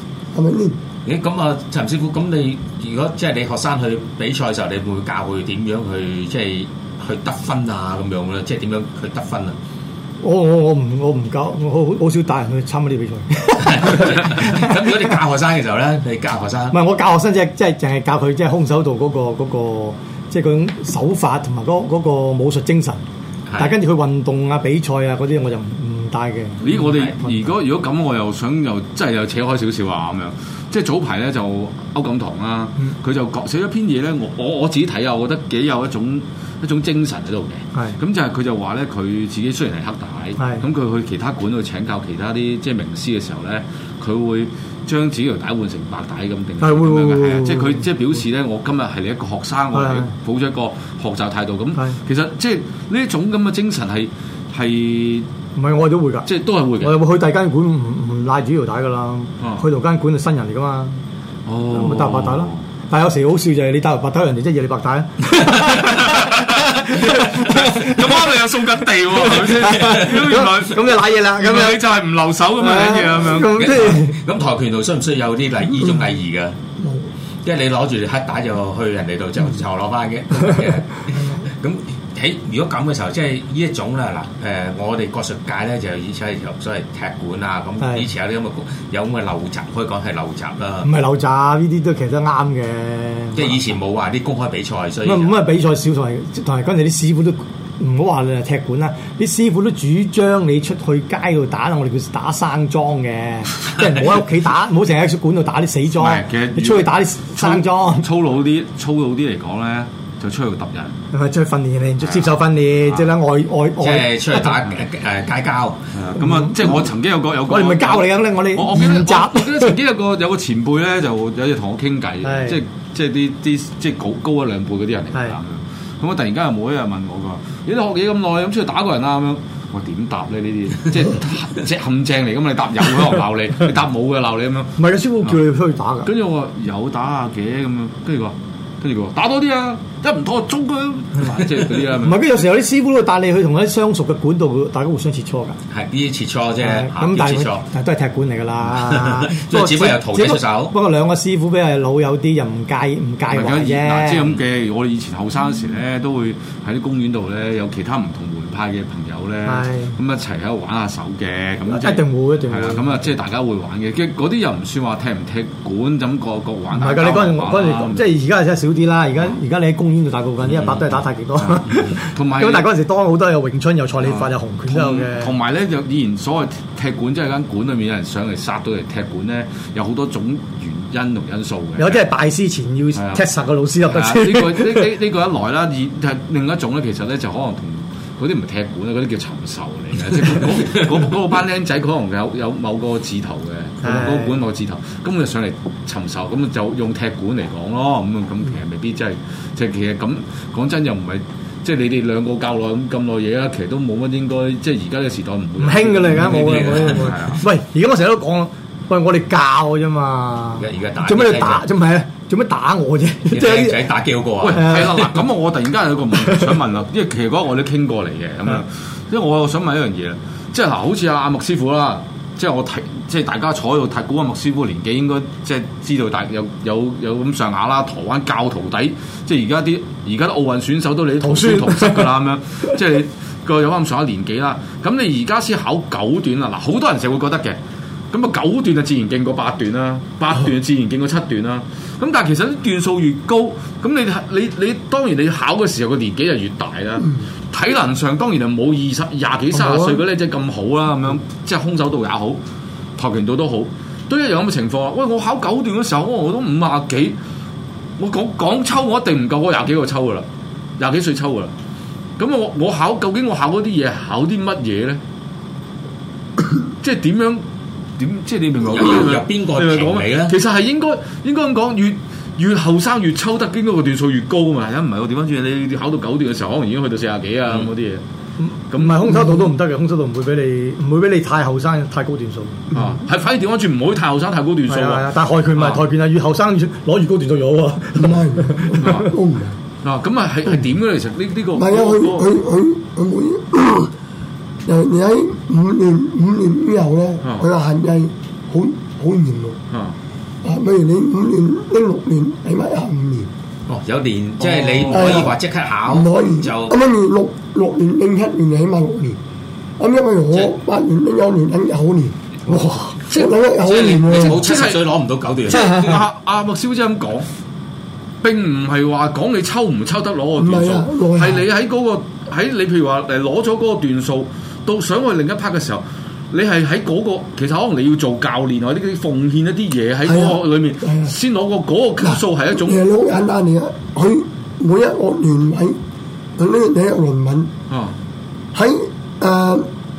係咪先？嗯，咦，咁啊，陳師傅，咁你如果即係你學生去比賽嘅時候，你會唔會教佢點樣去即係去得分啊咁樣咧？即係點樣去得分啊？我我我唔我唔教，我好好少帶人去參加呢啲比賽。 咁如果你教學生嘅時候咧，你教學生 唔係我教學生即係即係淨係教佢即係空手道嗰、個嗰、個即係嗰種手法同埋嗰嗰個武術精神，係但係跟住佢運動啊比賽啊嗰啲我就唔唔帶嘅。咦，我哋嗯如果如果咁，我又想又真係又扯開少少啊咁樣。即係早排咧就歐錦棠啦，嗯佢就講寫咗篇嘢咧，我我我自己睇啊，我覺得幾有一種一種精神喺度嘅。係咁就係佢就話咧，佢自己雖然係黑帶，係咁佢去其他館度請教其他啲即係名師嘅時候咧，佢會將自己條帶換成白帶咁定係會咁樣嘅，會係啊會即係會佢即係表示咧，我今日係你一個學生，我係係抱咗一個學習態度。咁係其實即係呢一種咁嘅精神係係唔係我哋都會㗎，即係都係會嘅。我有冇去第二間館唔唔拉住條帶㗎啦哦？去到間館係新人嚟㗎嘛，咁哦咪帶白帶咯。但係有時好笑就係你帶白帶，人哋即係要你白帶啊。咁啱你又送緊地喎，係咪先？咁 原來咁咁就賴嘢啦，咁咁樣樣你就係唔留手咁樣嘢咁樣。咁即係。咁跆拳道需唔需要有啲禮呢種禮儀㗎？即係你攞住黑帶就去人哋度就就攞翻 嘅。咁喺如果咁嘅時候，即係呢一種啦嗱誒，我哋國術界咧就以前有所謂踢館啊，咁係嗯以前有啲咁嘅有咁嘅陋習，可以講係陋習啦唔。係流炸呢啲都其實都啱嘅。即係以前冇話啲公開比賽，所以唔係唔係比賽少，同埋同埋嗰陣啲師傅都唔好話你係踢館啦，啲師傅都主張你出去街度打，我哋叫打生裝嘅，即係唔好喺屋企 打，唔好成日喺館度打啲死唔裝係其實，你出去打啲生裝，粗魯啲，粗魯啲嚟講咧，就出去揼人。係咪出去訓 練你接受訓練，啊即係咧外外即外。係出去打誒誒街交。咁啊，即係我曾經有個有個，嗯我哋唔係教你嘅，我哋我我記得練習我記得曾經有個有個前輩咧，就有嘢同我傾偈，係即係即係啲啲即係高高一兩輩嗰啲人嚟㗎係咁樣。咁我突然間又冇一日問我㗎，咦你學嘢咁耐，咁出去打過人啊咁樣。我點答咧？呢啲即係即係陷阱嚟㗎嘛！你答有嘅我鬧你，你答冇嘅鬧你咁樣。唔係嘅，師傅叫你出去打㗎。跟住我話有打下嘅咁樣，跟住佢話，跟住佢話打多啲啊，一唔妥 中佢，即係嗰啲啊唔係，啦。跟住有時有啲師傅都會帶你去同一啲相熟嘅館度，大家互相切磋㗎。係呢啲切磋啫，嚇咁叫但切係啊磋。，但係都係踢館嚟㗎 啦即係只不過有徒弟出手不過兩個師傅比較老友啲，又唔介唔介懷唔係咁嗱，即係咁啫。嘅。我哋以前後生嗰時咧，都會喺啲公園度咧，有其他唔同門派嘅朋友咧，係咁一齊喺度玩下手嘅，咁即係一定會一定會係啦，咁啊，即係大家會玩嘅。跟住嗰啲又唔算話踢唔踢館，咁個個唔玩下係㗎，你嗰陣玩下嗰陣咁即係而家真係少啲啦。而家而家你喺公園度打過嗯緊，因為白都係打太極多。 同埋咁但係嗰陣時當好多有詠春、有蔡李法、有啊洪拳都有嘅。同埋咧，有以前所謂踢館，即係間館裏面有人上嚟殺到嚟踢館咧，有好多種原因同因素嘅。有啲係拜師前要啊 test 實個老師入得係啊先。呢個呢呢呢個一來啦，而係另一種咧，其實咧就可能同。嗰啲唔係踢 館啊，嗰啲叫尋仇嚟嘅，即係嗰嗰嗰嗰班僆仔可能有有某個字頭嘅，同埋嗰管落字頭，咁佢上嚟尋仇，咁就用踢館嚟講咯，咁咁其實未必真係，即係其實咁講真又唔係，即係你哋兩個教耐咁咁耐嘢啦，其實都冇乜應該，即係而家嘅時代唔 唔會興㗎啦，而家冇啦，呢啲冇嘢啦冇係啦啊。喂，而家我成日都講啦，喂，我哋教啫嘛而，家而啊家打做咩你機打？做咩啊做咩打我 啫？即你係靚有啲仔打機好過喂，啊！係啦，嗱，咁我突然間有個問題想問啦，因為其實嗰日我哋傾過嚟嘅咁嗯樣，因為我想問一樣嘢啦，即係嗱，好似阿阿麥師傅啦，即係我睇，即係大家坐喺度睇，估阿麥師傅年紀應該即係知道大有有有咁上下啦，台灣教徒弟，即係而家啲而家啲奧運選手都你啲徒徒孫孫同室㗎啦，咁樣， 即係你個有啱上下年紀啦，咁你而家先考九段啦，嗱，好多人就會覺得嘅。咁啊九段就自然勁過八段啦，八段就自然勁過七段啦。咁但係其實啲段數越高，咁你你你當然你考嘅時候個年紀就越大啦，體能上當然就冇二十廿幾三十歲嗰啲即係嗯咁好啊啦，咁樣即係空手道也好，跆拳道都好，都一樣咁嘅情況啊。喂，我考九段嘅時候，哇我都五廿幾，我講講抽我一定唔夠我廿幾個抽噶啦，廿幾歲抽噶啦。咁我我考究竟我考嗰啲嘢考啲乜嘢 咧？即係點樣點？即係你明唔明有我有邊個你明評我你咧其實係應該應該咁講，越越後生越抽得，應該個段數越高啊嘛。係啊，唔係我點樣住？你考到九段嘅時候，可能已經去到四廿幾啊咁嗰啲咁唔係空手道都唔得嘅，空手道唔會俾你唔會俾你太後生太高段數。嘢啊。係反而調翻轉，唔可以太後生太高段數係啊係啊啊。，但係跆拳唔係啊跆拳啊，越後生越攞越高段數咗喎。唔係，我唔係。啊，咁啊係係點嘅咧？其實呢呢個唔係啊，佢嗰個佢佢佢 每尤其喺五年五年之後咧嗯，佢嘅限制好好嚴喎。啊啊，譬如你五年、一六年，起碼廿五年，哦，有年即係你唔可以話即刻考，唔可以。就咁跟住六六年、零七年，起碼六年。咁因為我八年、零九年、零九年，哇！即即係九係你年你冇喎，七十歲攞唔到九段即。 係阿阿麥小姐咁講，並唔係話講你抽唔抽得攞個段數，唔係啊係你喺嗰、個喺你譬如話誒攞咗嗰個段數，到想去另一 part 嘅時候，你係喺嗰個其實可能你要做教練或者啲奉獻一啲嘢喺嗰個裏面係啊係，啊先攞個嗰個級數係一種其實你好簡單嚟嘅。佢每一個年位，佢呢第一個論文。啊喺誒